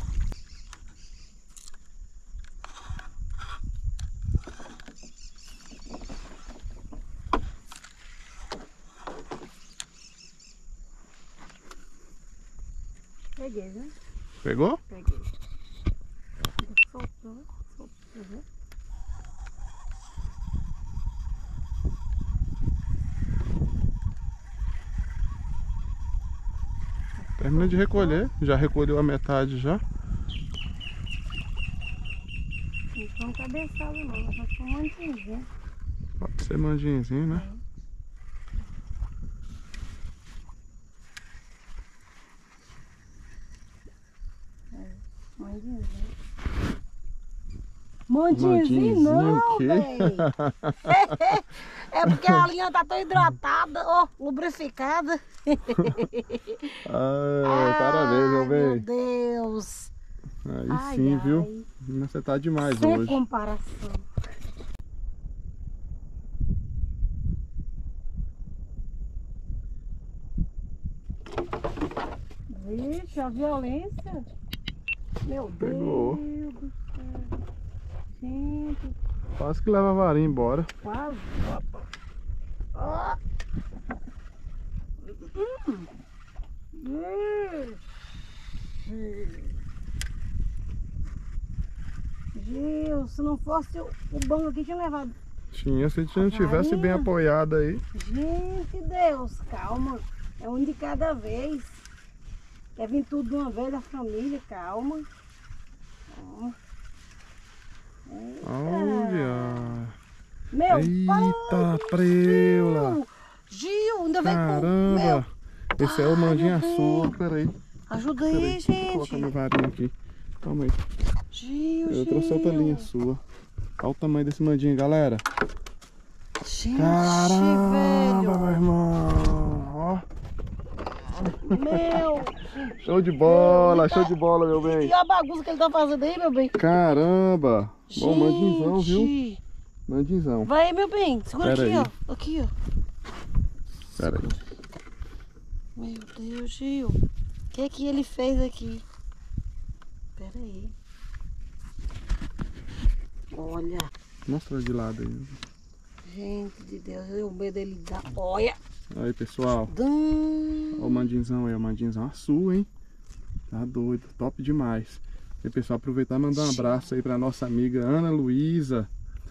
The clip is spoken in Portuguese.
Peguei, né? Pegou? Peguei. Soltou, soltou? Termina de recolher, já recolheu a metade já. Não são cabeçadas não, nós só com um mantinho. Pode ser mandinzinho, né? Mandinzinho. Mandinzinho não, o quê? véi. É porque a linha tá tão hidratada, ó, lubrificada. Ai, parabéns, meu bem. Meu Deus. Aí Ai, sim, ai. viu? Você tá demais Sem hoje. comparação. Vixe, a violência. Meu Pegou. Deus do céu. Gente, Quase que leva a varinha embora. quase. Opa. Ó. Hum. Hum. Gil, se não fosse o banco aqui, tinha levado. Tinha, se não tivesse bem apoiado aí. Gente, Deus, calma. É um de cada vez. Quer vir tudo de uma vez da família, calma. Ó. Eita. Olha. Meu Eita, preula. Gil, ainda vem com... Caramba. Meu, Esse é o meu sua. bem. Peraí. ajuda Peraí. aí, Deixa eu colocar minha gente. varinha aqui. Calma aí. Gil, Eu trouxe outra Gil. linha sua. Olha o tamanho desse mandinho, galera. Gente, Caramba, meu velho. irmão. Ó. Meu. Show de bola, Meu, show tá- de bola, meu E bem. a bagunça que ele tá fazendo aí, meu bem? Caramba. Bom, mandinzão, viu? Gente. Mandinzão. Vai aí, meu bem. Segura Pera aqui, aí. ó. Aqui, ó. Pera aí. Meu Deus, Gil. O que que ele fez aqui? Pera aí. Olha. Mostra de lado aí. Gente de Deus, eu medo dele dar. Olha. Aí, pessoal. Ó o mandinzão aí, o mandinzão a sua, hein? Tá doido, top demais. E pessoal, aproveitar e mandar um abraço aí pra nossa amiga Ana Luísa.